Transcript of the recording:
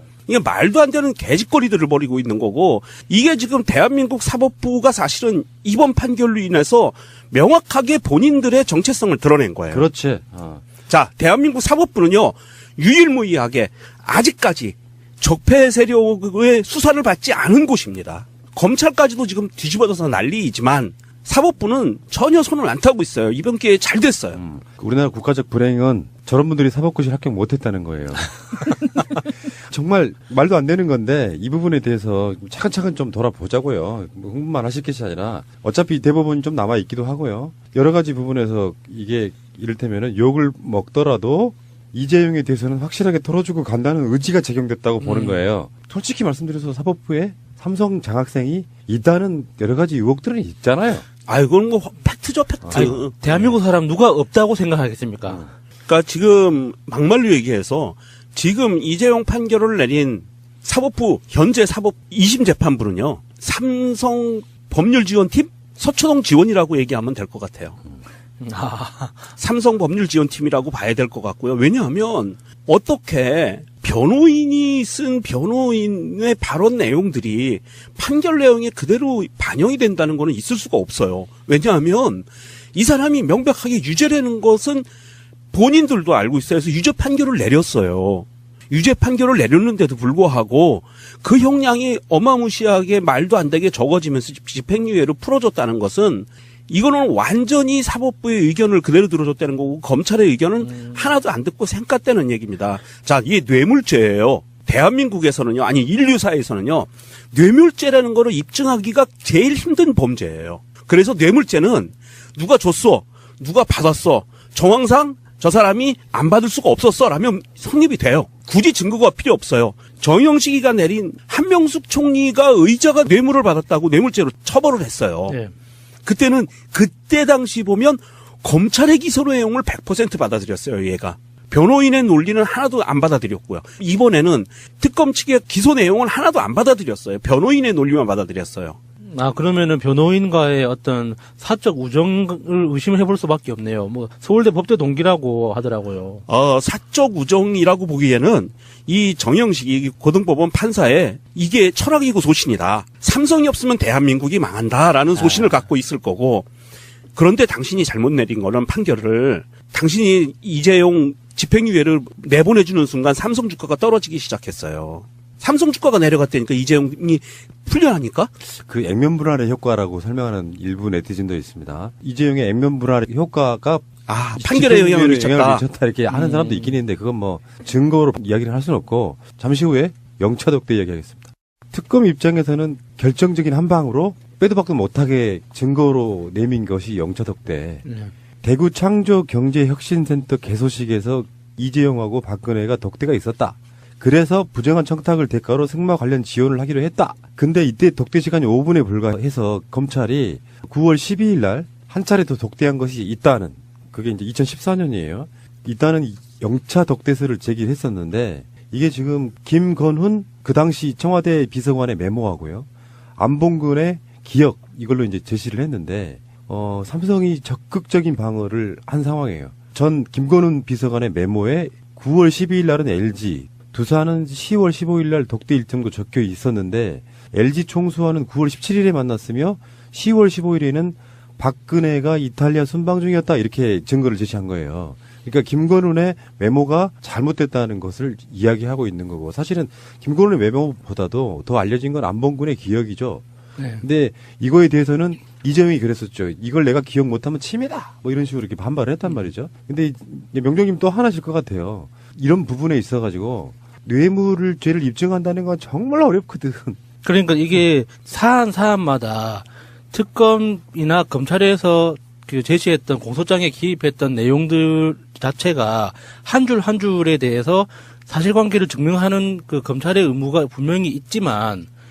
이게 말도 안 되는 개짓거리들을 벌이고 있는 거고 이게 지금 대한민국 사법부가 사실은 이번 판결로 인해서 명확하게 본인들의 정체성을 드러낸 거예요. 그렇지. 어. 자, 대한민국 사법부는요, 유일무이하게 아직까지 적폐 세력의 수사를 받지 않은 곳입니다. 검찰까지도 지금 뒤집어져서 난리이지만 사법부는 전혀 손을 안 타고 있어요. 이번 기회에 잘 됐어요. 음. 우리나라 국가적 불행은 저런 분들이 사법고시를 합격 못했다는 거예요. 정말 말도 안 되는 건데 이 부분에 대해서 차근차근 좀 돌아보자고요. 뭐 흥분만 하실 것이 아니라 어차피 대법원이 좀 남아 있기도 하고요. 여러 가지 부분에서 이게 이를테면은 욕을 먹더라도 이재용에 대해서는 확실하게 털어주고 간다는 의지가 적용됐다고 보는 거예요. 솔직히 말씀드려서 사법부에 삼성 장학생이 있다는 여러 가지 의혹들은 있잖아요. 아, 이건 뭐 팩트죠, 팩트. 아니, 대한민국 사람 누가 없다고 생각하겠습니까? 그러니까 지금 막말로 얘기해서 지금 이재용 판결을 내린 사법부 현재 사법 2심 재판부는요. 삼성 법률 지원팀 서초동 지원이라고 얘기하면 될 것 같아요. 아, 삼성 법률 지원팀이라고 봐야 될 것 같고요. 왜냐하면 어떻게 변호인이 쓴 변호인의 발언 내용들이 판결 내용에 그대로 반영이 된다는 거는 있을 수가 없어요. 왜냐하면 이 사람이 명백하게 유죄라는 것은 본인들도 알고 있어요. 그래서 유죄 판결을 내렸어요. 유죄 판결을 내렸는데도 불구하고 그 형량이 어마무시하게 말도 안 되게 적어지면서 집행유예로 풀어줬다는 것은 이거는 완전히 사법부의 의견을 그대로 들어줬다는 거고 검찰의 의견은 하나도 안 듣고 생각되는 얘기입니다. 자, 이게 뇌물죄예요. 대한민국에서는요, 아니 인류사에서는요, 뇌물죄라는 거를 입증하기가 제일 힘든 범죄예요. 그래서 뇌물죄는 누가 줬어, 누가 받았어, 정황상 저 사람이 안 받을 수가 없었어 라면 성립이 돼요. 굳이 증거가 필요 없어요. 정영식이가 내린 한명숙 총리가 의자가 뇌물을 받았다고 뇌물죄로 처벌을 했어요. 예. 그때는 그때 당시 보면 검찰의 기소 내용을 100% 받아들였어요, 얘가. 변호인의 논리는 하나도 안 받아들였고요. 이번에는 특검 측의 기소 내용을 하나도 안 받아들였어요. 변호인의 논리만 받아들였어요. 아, 그러면은 변호인과의 어떤 사적 우정을 의심해 볼 수밖에 없네요. 뭐, 서울대 법대 동기라고 하더라고요. 어, 사적 우정이라고 보기에는 이 정영식 이 고등법원 판사에 이게 철학이고 소신이다. 삼성이 없으면 대한민국이 망한다라는 소신을 갖고 있을 거고 그런데 당신이 잘못 내린 거는 판결을 당신이 이재용 집행유예를 내보내주는 순간 삼성 주가가 떨어지기 시작했어요. 삼성 주가가 내려갔다니까 이재용이 풀려나니까 그 액면 분할의 효과라고 설명하는 일부 네티즌도 있습니다. 이재용의 액면 분할의 효과가 아 판결에 영향을 미쳤다. 미쳤다 이렇게 하는 사람도 있긴 있는데 그건 뭐 증거로 이야기를 할 수는 없고 잠시 후에 영차독대 이야기하겠습니다. 특검 입장에서는 결정적인 한 방으로 빼도 박도 못하게 증거로 내민 것이 영차독대. 네. 대구 창조 경제혁신센터 개소식에서 이재용하고 박근혜가 독대가 있었다. 그래서 부정한 청탁을 대가로 승마 관련 지원을 하기로 했다. 근데 이때 독대 시간이 5분에 불과해서 검찰이 9월 12일 날 한 차례 더 독대한 것이 있다는 그게 이제 2014년이에요. 있다는 영차 독대서를 제기했었는데 이게 지금 김건훈 그 당시 청와대 비서관의 메모하고요. 안봉근의 기억 이걸로 이제 제시를 했는데 어 삼성이 적극적인 방어를 한 상황이에요. 전 김건훈 비서관의 메모에 9월 12일 날은 LG, 두산은 10월 15일 날 독대 일정도 적혀 있었는데 LG 총수와는 9월 17일에 만났으며 10월 15일에는 박근혜가 이탈리아 순방 중이었다 이렇게 증거를 제시한 거예요. 그러니까 김건훈의 메모가 잘못됐다는 것을 이야기하고 있는 거고 사실은 김건훈의 메모보다도 더 알려진 건 안봉근의 기억이죠. 네. 근데 이거에 대해서는 이재명이 그랬었죠. 이걸 내가 기억 못하면 침해다. 뭐 이런 식으로 이렇게 반발을 했단 말이죠. 근데 명정님 또 하나실 것 같아요. 이런 부분에 있어가지고 뇌물을 죄를 입증한다는 건 정말 어렵거든. 그러니까 이게 사안 사안마다 특검이나 검찰에서 그 제시했던 공소장에 기입했던 내용들 자체가 한 줄 한 줄에 대해서 사실관계를 증명하는 그 검찰의 의무가 분명히 있지만